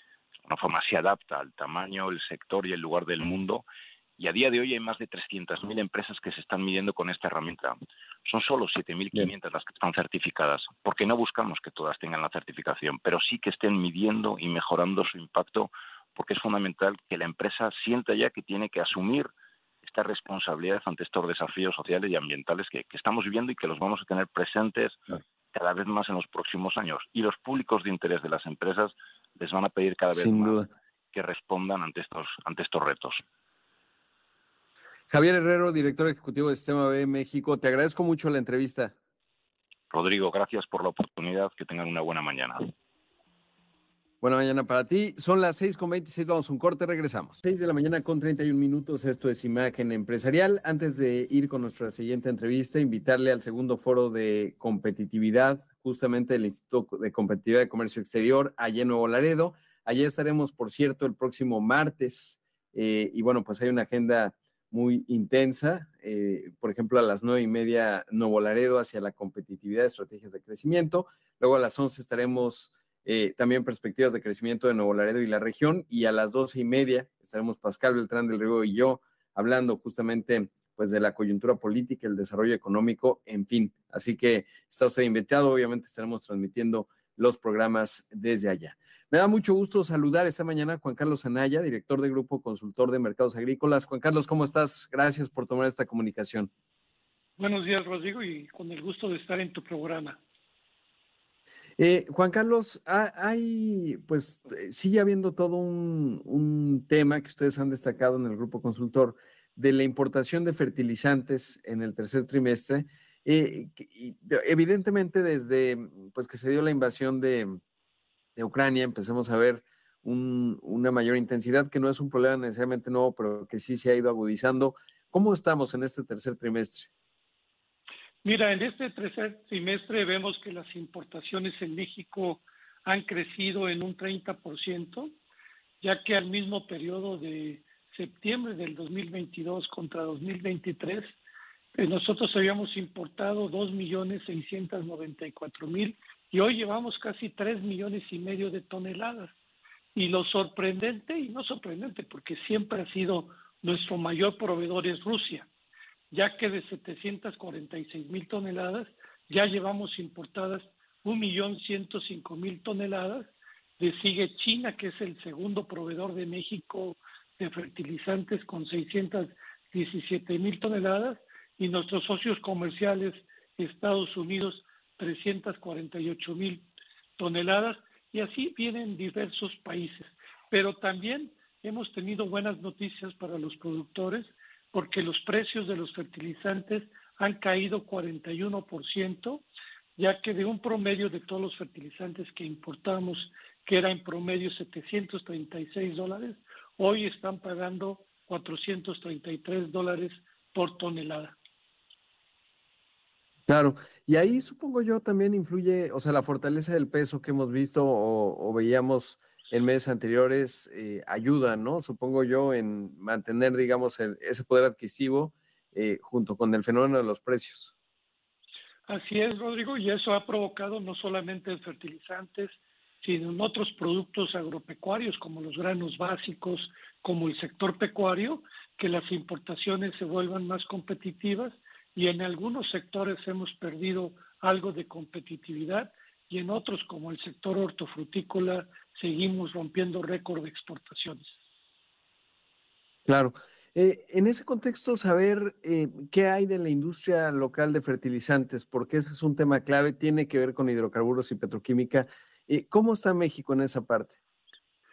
una forma se adapta al tamaño, el sector y el lugar del mundo y a día de hoy hay más de 300.000 empresas que se están midiendo con esta herramienta. Son solo 7.500 las que están certificadas, porque no buscamos que todas tengan la certificación, pero sí que estén midiendo y mejorando su impacto, porque es fundamental que la empresa sienta ya que tiene que asumir esta responsabilidad ante estos desafíos sociales y ambientales que, estamos viviendo y que los vamos a tener presentes cada vez más en los próximos años. Y los públicos de interés de las empresas les van a pedir cada vez más que respondan ante estos, ante estos retos. Javier Herrero, director ejecutivo de Sistema B México, te agradezco mucho la entrevista. Rodrigo, gracias por la oportunidad. Que tengan una buena mañana. Buena mañana para ti. Son las 6.26, vamos a un corte, regresamos. 6 de la mañana con 31 minutos, esto es Imagen Empresarial. Antes de ir con nuestra siguiente entrevista, invitarle al segundo foro de competitividad, justamente el Instituto de Competitividad de Comercio Exterior, allá en Nuevo Laredo. Allí estaremos, por cierto, el próximo martes. Eh, y bueno, pues hay una agenda muy intensa. Eh, por ejemplo, a las nueve y media, Nuevo Laredo hacia la competitividad, estrategias de crecimiento. Luego a las once estaremos eh, también perspectivas de crecimiento de Nuevo Laredo y la región. Y a las doce y media estaremos Pascal Beltrán del Río y yo hablando justamente pues de la coyuntura política, el desarrollo económico, en fin. Así que está usted invitado, obviamente estaremos transmitiendo los programas desde allá. Me da mucho gusto saludar esta mañana a Juan Carlos Anaya, director de Grupo Consultor de Mercados Agrícolas. Juan Carlos, ¿cómo estás? Gracias por tomar esta comunicación. Buenos días, Rodrigo, y con el gusto de estar en tu programa. Eh, Juan Carlos, hay, pues, sigue habiendo todo un, tema que ustedes han destacado en el Grupo Consultor de la importación de fertilizantes en el tercer trimestre. Eh, evidentemente, desde pues, que se dio la invasión de, de Ucrania empecemos a ver una mayor intensidad, que no es un problema necesariamente nuevo, pero que sí se ha ido agudizando. ¿Cómo estamos en este tercer trimestre? Mira, en este tercer trimestre vemos que las importaciones en México han crecido en un 30%, ya que al mismo periodo de septiembre del 2022 contra 2023, eh, nosotros habíamos importado 2.694.000 y hoy llevamos casi 3 millones y medio de toneladas. Y lo sorprendente, y no sorprendente, porque siempre ha sido nuestro mayor proveedor es Rusia, ya que de 746 mil toneladas ya llevamos importadas 1.105.000 toneladas. Le sigue China, que es el segundo proveedor de México de fertilizantes con 617 mil toneladas y nuestros socios comerciales Estados Unidos 348 mil toneladas y así vienen diversos países. Pero también hemos tenido buenas noticias para los productores porque los precios de los fertilizantes han caído 41%, ya que de un promedio de todos los fertilizantes que importamos, que era en promedio 736 dólares, hoy están pagando 433 dólares por tonelada. Claro, y ahí supongo yo también influye, o sea, la fortaleza del peso que hemos visto o, veíamos en meses anteriores eh, ayuda, ¿no? Supongo yo en mantener, digamos, ese poder adquisitivo eh, junto con el fenómeno de los precios. Así es, Rodrigo, y eso ha provocado no solamente en fertilizantes, sino en otros productos agropecuarios como los granos básicos, como el sector pecuario, que las importaciones se vuelvan más competitivas y en algunos sectores hemos perdido algo de competitividad y en otros como el sector hortofrutícola seguimos rompiendo récord de exportaciones. Claro. Eh, en ese contexto, saber eh, qué hay de la industria local de fertilizantes, porque ese es un tema clave, tiene que ver con hidrocarburos y petroquímica. Eh, ¿Cómo está México en esa parte?